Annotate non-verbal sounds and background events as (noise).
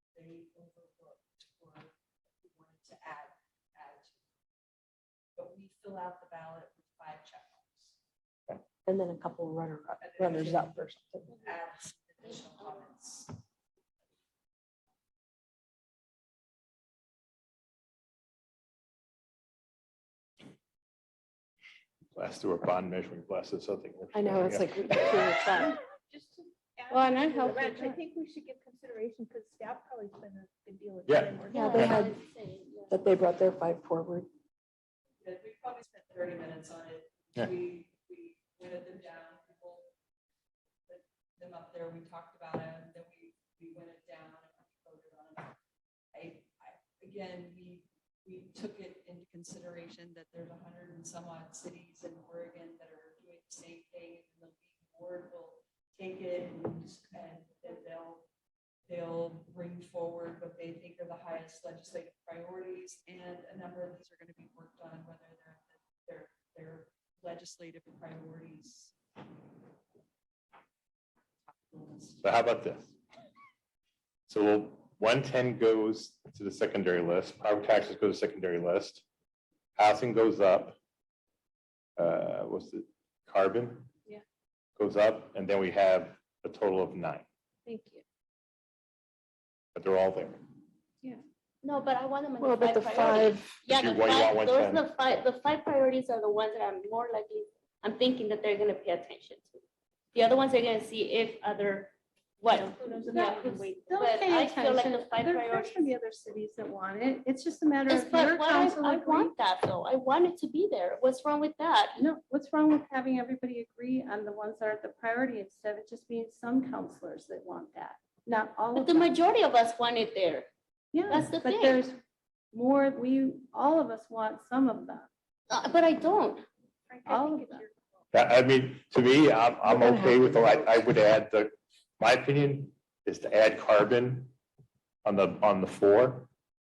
they overlooked or we wanted to add, add. to. But we fill out the ballot with five check marks. And then a couple runner up, and then runners up or something. Add some additional comments. Blast through a bond measuring glasses, something. I know, it's like. we can't do that. Just to add Well, and to I the help with rent, I that. think we should give consideration because staff probably spent a good deal of Yeah. time. working (laughs) Yeah, on they it. had- That they brought their five forward. that we probably spent thirty minutes on it. Yeah. We, we whittled them down, people put them up there, we talked about it, and then we, we went it down and voted on it. I, I, again, we, we took it into consideration that there's a hundred and some odd cities in Oregon that are doing the same thing. and The league board will take it and, and then they'll, they'll bring forward what they think are the highest legislative priorities, and a number of these are gonna be worked on, whether they're, they're, they're legislative priorities. So how about this? So one ten goes to the secondary list, property taxes go to the secondary list, housing goes up. Uh, what's the carbon? Yeah. Goes up, and then we have a total of nine, Thank you. but they're all there. No, but I want them. in Well, but the priorities. five, Yeah, You- the why you want five, one those are ten? the five, the five priorities are the ones that I'm more likely, I'm thinking that they're gonna pay attention to. The other ones, they're gonna see if other, what, Yeah, Yeah, but wait, still but pay I feel like attention. the five There are priorities- gonna be other cities that want it. It's just a matter Yes, of your but what I, council I agree. want that though. I want it to be there. What's wrong with that? No, what's wrong with having everybody agree on the ones that are the priority instead of it just being some counselors that want that? Not all But of the them. majority of us want it there. Yeah, that's the but thing. there's more, we, all of us want some of them. Uh, but I don't. Frank, all I of think it's them. your That, I mean, to me, I'm, I'm We're gonna okay have with, to the- I, vote. I would add the, my opinion is to add carbon on the, on the four.